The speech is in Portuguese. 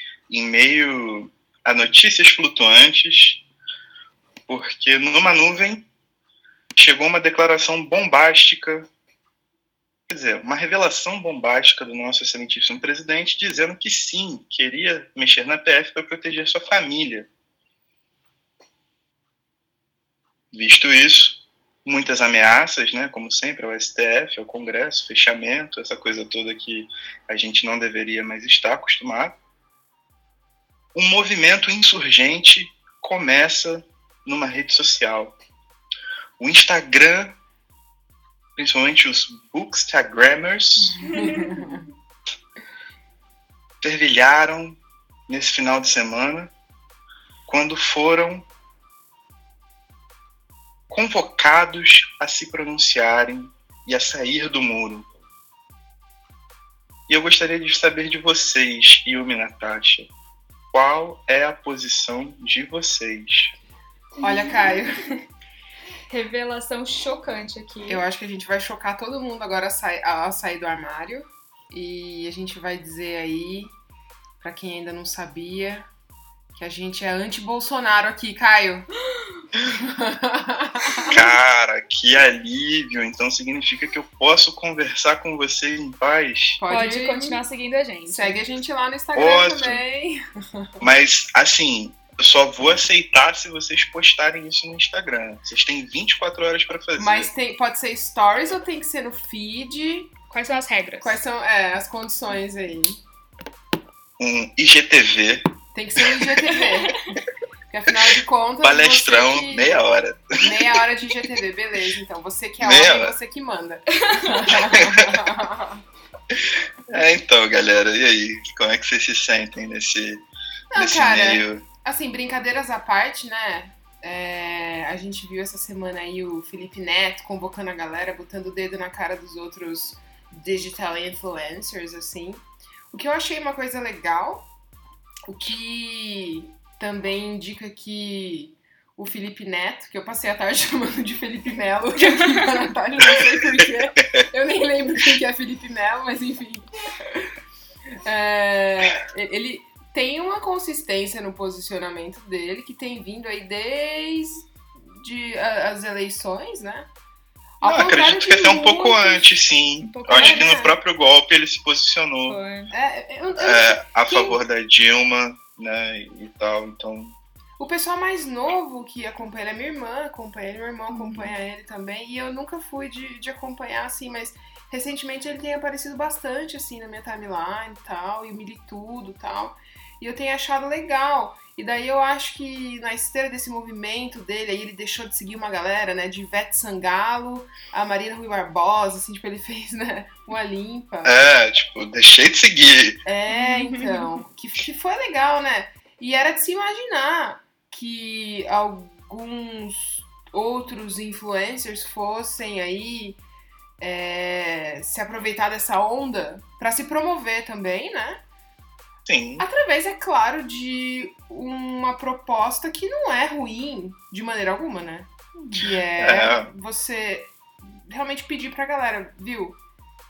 em meio a notícias flutuantes, porque numa nuvem chegou uma declaração bombástica, quer dizer, uma revelação bombástica do nosso excelentíssimo presidente, dizendo que sim, queria mexer na PF para proteger sua família. Visto isso, muitas ameaças, né, como sempre, ao STF, ao Congresso, fechamento, essa coisa toda que a gente não deveria mais estar acostumado. Um movimento insurgente começa numa rede social. O Instagram, principalmente os bookstagrammers, fervilharam nesse final de semana quando foram convocados a se pronunciarem e a sair do muro. E eu gostaria de saber de vocês, Yumi e Natasha, qual é a posição de vocês? Olha, Caio, Revelação chocante aqui. eu acho que a gente vai chocar todo mundo agora a sair, a sair do armário. E a gente vai dizer aí, pra quem ainda não sabia, que a gente é anti-Bolsonaro aqui, Caio. Cara, que alívio! Então significa que eu posso conversar com vocês em paz. Pode continuar seguindo a gente. Segue a gente lá no Instagram Ótimo. também. Mas, assim, eu só vou aceitar se vocês postarem isso no Instagram. Vocês têm 24 horas pra fazer. Mas tem, pode ser stories ou tem que ser no feed? Quais são as regras? Quais são é, as condições aí? Um IGTV, Tem que ser no IGTV. Porque afinal de contas. palestrão, que- meia hora. Meia hora de IGTV, beleza. Então, você que é Meia homem, hora. você que manda. É, então, galera, e aí? Como é que vocês se sentem nesse, Não, nesse cara, meio? assim, brincadeiras à parte, né? É, a gente viu essa semana aí o Felipe Neto convocando a galera, botando o dedo na cara dos outros digital influencers, assim. O que eu achei uma coisa legal, o que também indica que o Felipe Neto, que eu passei a tarde chamando de Felipe Melo, aqui na Natália, não sei porquê. Eu nem lembro quem que é Felipe Melo, mas enfim. É, ele tem uma consistência no posicionamento dele que tem vindo aí desde a- as eleições, né? Ao Não, acredito que até um pouco muitos- antes, sim. Um pouco eu acho que no próprio golpe ele se posicionou Foi. É, eu- eu- é, a Quem- favor da Dilma, né, e tal. Então, O pessoal mais novo que acompanha ele é minha irmã, acompanha ele, meu irmão Uhum. acompanha ele também. E eu nunca fui de, de acompanhar assim, mas recentemente ele tem aparecido bastante assim na minha timeline e tal, e o Militudo e tal. E eu tenho achado legal. E daí eu acho que na esteira desse movimento dele, aí ele deixou de seguir uma galera, né? De Ivete Sangalo, a Marina Rui Barbosa, assim, tipo, ele fez, né? Uma limpa. é, tipo, deixei de seguir. É, então. Que, que foi legal, né? E era de se imaginar que alguns outros influencers fossem aí é, se aproveitar dessa onda pra se promover também, né? Sim. Através, é claro, de uma proposta que não é ruim de maneira alguma, né? Que é, É. você realmente pedir pra galera, viu?